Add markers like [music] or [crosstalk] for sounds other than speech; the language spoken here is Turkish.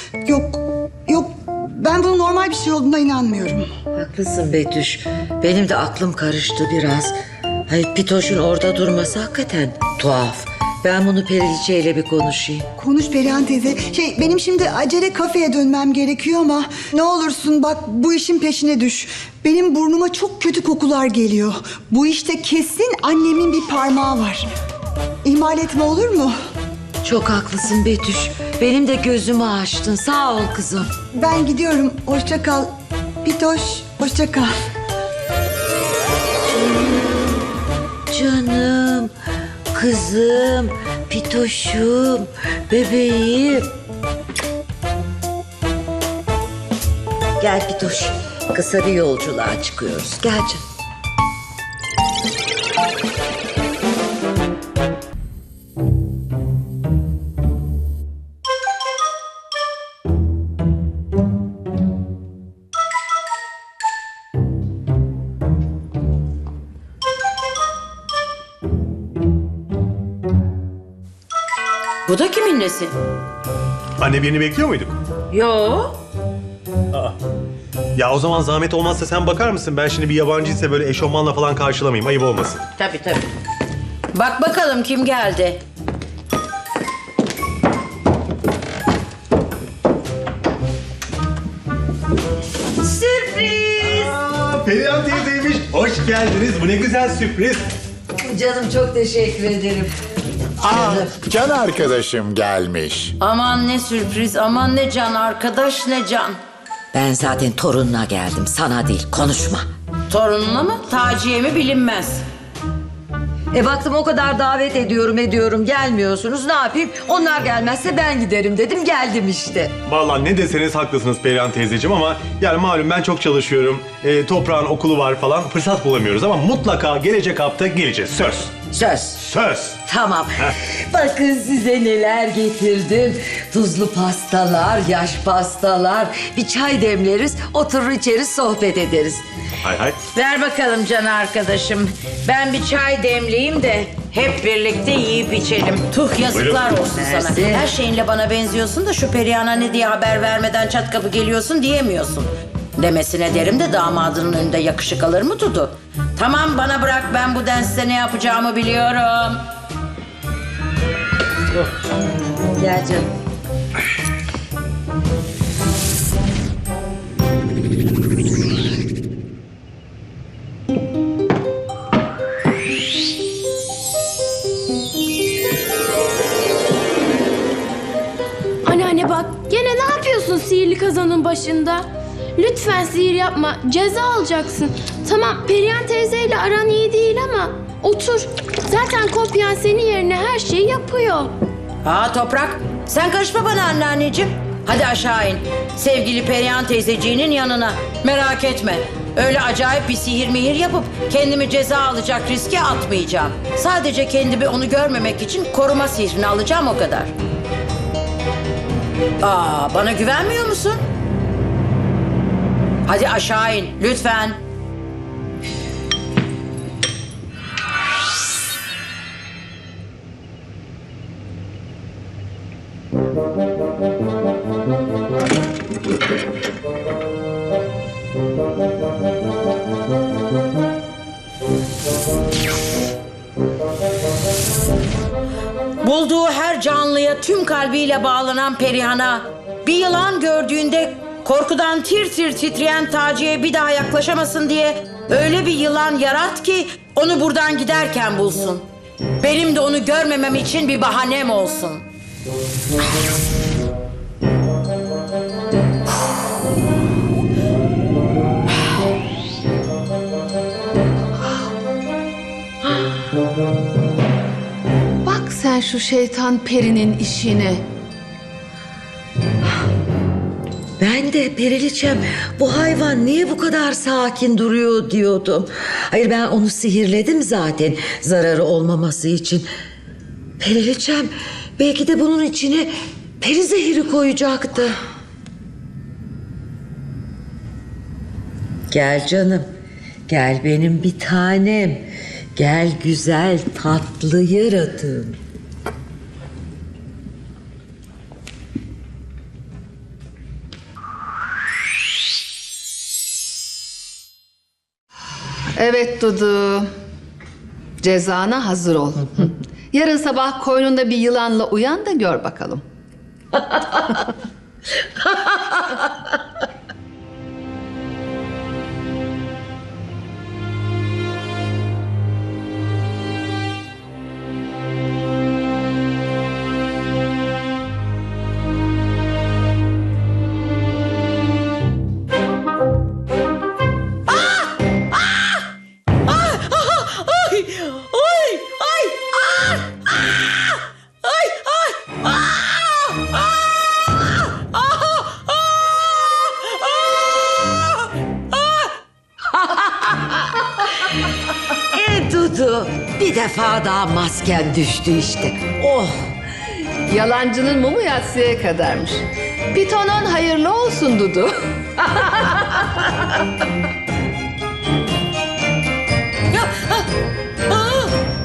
Yok, yok ben bunun normal bir şey olduğuna inanmıyorum. Haklısın Betüş. Benim de aklım karıştı biraz. Hayır Pitoş'un orada durması hakikaten tuhaf. Ben bunu Periliçe ile bir konuşayım. Konuş Perihan teyze. Şey benim şimdi acele kafeye dönmem gerekiyor ama ne olursun bak bu işin peşine düş. Benim burnuma çok kötü kokular geliyor. Bu işte kesin annemin bir parmağı var. İhmal etme olur mu? Çok haklısın Betüş. Benim de gözümü açtın. Sağ ol kızım. Ben gidiyorum. Hoşça kal. Pitoş, hoşça kal. Canım, kızım, Pitoş'um, bebeğim. Gel Pitoş. Kısa bir yolculuğa çıkıyoruz. Gel canım. Nesi? Anne birini bekliyor muyduk? Yo. Ya o zaman zahmet olmazsa sen bakar mısın? Ben şimdi bir yabancıysa böyle eşofmanla falan karşılamayayım. Ayıp olmasın. Tabii tabii. Bak bakalım kim geldi. Sürpriz! Aa, Perihan teyzeymiş. Hoş geldiniz. Bu ne güzel sürpriz. Canım çok teşekkür ederim. Aa, can arkadaşım gelmiş. Aman ne sürpriz, aman ne can arkadaş ne can. Ben zaten torununa geldim. Sana değil. Konuşma. Torununa mı, Taciye mi bilinmez. E baktım o kadar davet ediyorum ediyorum gelmiyorsunuz. Ne yapayım? Onlar gelmezse ben giderim dedim. Geldim işte. Vallahi ne deseniz haklısınız Perihan teyzeciğim ama yani malum ben çok çalışıyorum. Ee, toprağın okulu var falan. Fırsat bulamıyoruz ama mutlaka gelecek hafta geleceğiz. Söz. Söz. Söz. Tamam. Bakın size neler getirdim. Tuzlu pastalar, yaş pastalar. Bir çay demleriz, oturur içeriz, sohbet ederiz. Hay hay. Ver bakalım can arkadaşım. Ben bir çay demleyeyim de hep birlikte yiyip içelim. Tuh yazıklar Buyurun. olsun sana. Mersi. Her şeyinle bana benziyorsun da şu Perihan'a ne diye haber vermeden çat kapı geliyorsun diyemiyorsun. Demesine derim de damadının önünde yakışık alır mı Dudu? Tamam bana bırak ben bu denste ne yapacağımı biliyorum. Gel canım. Anneanne bak gene ne yapıyorsun sihirli kazanın başında? Lütfen sihir yapma ceza alacaksın. Tamam Perihan teyzeyle aran iyi değil ama otur. Zaten kopyan senin yerine her şeyi yapıyor. Aa Toprak sen karışma bana anneanneciğim. Hadi aşağı in. Sevgili Perihan teyzeciğinin yanına. Merak etme. Öyle acayip bir sihir mihir yapıp kendimi ceza alacak riske atmayacağım. Sadece kendimi onu görmemek için koruma sihrini alacağım o kadar. Aa bana güvenmiyor musun? Hadi aşağı in lütfen. Bulduğu her canlıya tüm kalbiyle bağlanan Perihan'a bir yılan gördüğünde korkudan tir tir titreyen Taci'ye bir daha yaklaşamasın diye öyle bir yılan yarat ki onu buradan giderken bulsun. Benim de onu görmemem için bir bahanem olsun. Bak sen şu şeytan perinin işine. Ben de Periliçem bu hayvan niye bu kadar sakin duruyor diyordum. Hayır ben onu sihirledim zaten zararı olmaması için. Periliçem belki de bunun içine peri zehri koyacaktı. Gel canım. Gel benim bir tanem. Gel güzel tatlı yaratığım. Evet Dudu. Cezana hazır ol. [laughs] Yarın sabah koynunda bir yılanla uyan da gör bakalım. [laughs] defa daha masken düştü işte. Oh Yalancının mumu yatsıya kadarmış. Pitonun hayırlı olsun Dudu. [laughs]